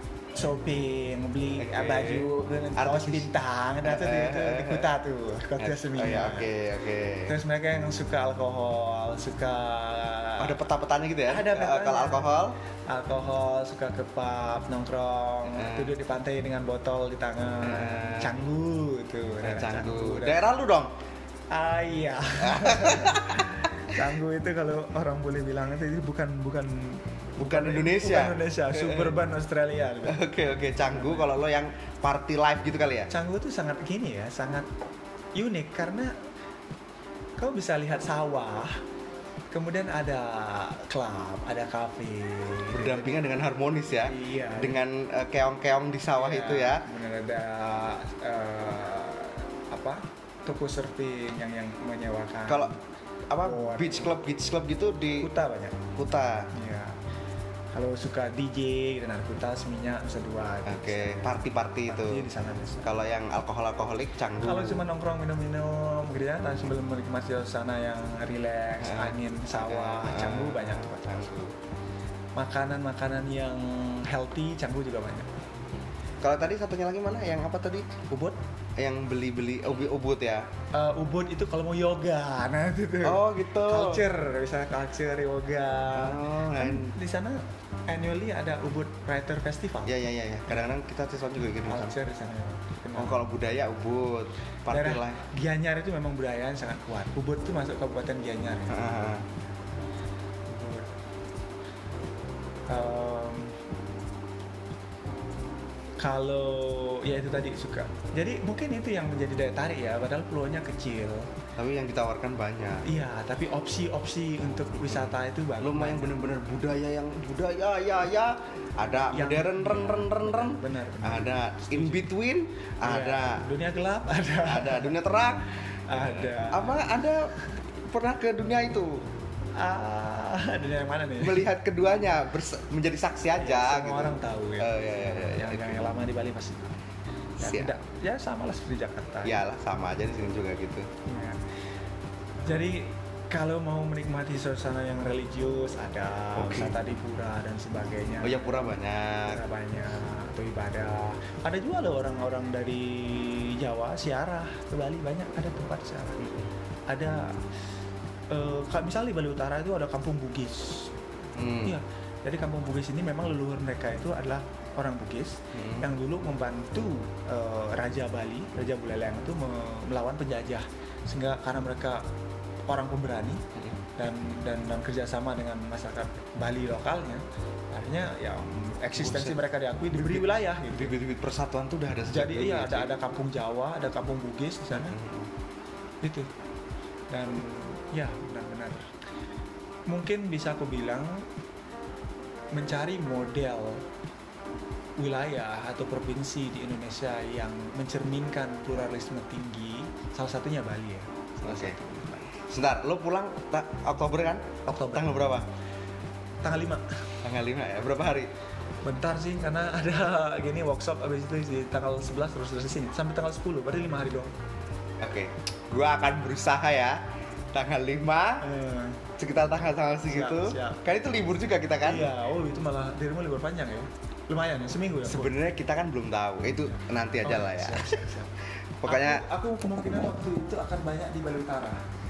shopping beli Oke. eh, baju dengan kaos Artis. Eh, bintang nah itu di, itu di Kuta tuh Kota Semina oh, iya, oke oke terus mereka yang suka alkohol suka ada peta-petanya gitu ya Ada Eh, petanya. kalau alkohol alkohol suka ke pub nongkrong Eh. duduk di pantai dengan botol di tangan Eh. canggu itu eh, canggu daerah daerah lu dong Ah iya. Canggu itu kalau orang boleh bilang itu, itu bukan bukan bukan Indonesia Eh, bukan Indonesia, suburban Australia. oke oke canggu kalau lo yang party life gitu kali ya Canggu itu sangat gini ya, sangat unik karena kau bisa lihat sawah, kemudian ada klub, ada kafe. berdampingan dengan harmonis ya Iya. dengan eh, keong-keong di sawah Iya, itu ya Kemudian ada eh, apa? Toko surfing yang yang menyewakan. kalau apa Luar. beach club beach club gitu di kuta banyak. Kuta Iya. Kalau suka DJ dan narkotas, minyak bisa dua. oke party-party itu Nanti Iya, di sana bisa. kalau yang alkohol alkoholik canggu Kalau cuma nongkrong minum-minum gitu ya, tanpa sebelum menikmati suasana yang rileks, Eh. angin, sawah, Eh, eh, canggu eh, banyak eh, tempat. canggu Makanan-makanan yang healthy, canggu juga banyak. kalau tadi satunya lagi mana yang apa tadi Ubud, yang beli beli ubud ya Eh, Ubud itu kalau mau yoga, nah itu tuh. oh gitu Culture, bisa culture yoga. oh lain Di sana annually ada Ubud Writer Festival. ya ya ya ya. kadang-kadang kita siswa juga gitu Culture di sana. oh kalau budaya ubud party Daerah life Gianyar itu memang budaya yang sangat kuat. Ubud itu masuk kabupaten Gianyar. ya. Heeh. Ubud. Em, kalau ya itu tadi suka. Jadi mungkin itu yang menjadi daya tarik ya. Padahal pulaunya kecil. tapi yang ditawarkan banyak Iya, tapi opsi-opsi untuk wisata itu banyak. lu mah yang bener-bener budaya yang budaya ya ya ada Yang- modern ren ren ren ren Benar, benar. ada in between Iya, ada Dunia gelap ada. ada dunia terang Ada. apa anda pernah ke dunia itu Ah, dunia yang mana nih? melihat keduanya berse- menjadi saksi aja Semua gitu. orang tahu Eh, ya. ya, ya, ya, yang, ya. yang lama di Bali pasti. tahu. Ya, Siap. Ya, tidak, ya sama lah seperti Jakarta. Iyalah Iya sama aja di sini juga gitu. Ya. Jadi kalau mau menikmati suasana yang religius ada Oke. wisata di pura dan sebagainya. Oh ya pura Pura banyak. banyak atau ibadah. Ada juga loh orang-orang dari Jawa siarah ke Bali banyak ada tempat siarah. Hmm. Ada eh, kayak misalnya di Bali Utara itu ada Kampung Bugis. Hmm. Iya. Jadi Kampung Bugis ini memang leluhur mereka itu adalah orang Bugis Hmm. yang dulu membantu eh, Raja Bali, Raja Buleleng itu me- melawan penjajah. Sehingga karena mereka orang pemberani Hmm. dan dan dan kerjasama dengan masyarakat Bali lokalnya, akhirnya ya eksistensi Buset. mereka diakui diberi wilayah gitu. Bibit-bibit persatuan tuh udah ada sejak Jadi dulu ya, iya ada sih. ada kampung Jawa, ada kampung Bugis di sana Hmm. gitu dan ya benar-benar mungkin bisa aku bilang mencari model wilayah atau provinsi di Indonesia yang mencerminkan pluralisme tinggi salah satunya Bali ya Oke. Sebentar, lo pulang ta- Oktober kan? Oktober. Tanggal berapa? tanggal Tanggal 5 ya. Berapa hari? 5 bentar sih karena ada gini workshop abis itu di tanggal 11 terus terus di sini sampai tanggal 10 berarti 5 hari doang Oke. Gua akan berusaha ya. Tanggal 5 Eh, sekitar tanggal-tanggal segitu. siap. Kan itu libur juga kita kan? iya oh itu malah dirimu libur panjang ya lumayan ya seminggu ya Sebenarnya kita kan belum tahu. Itu nanti aja Oh, lah ya. siap, siap, siap. Pokoknya aku, aku kemungkinan waktu itu akan banyak di Bali Utara.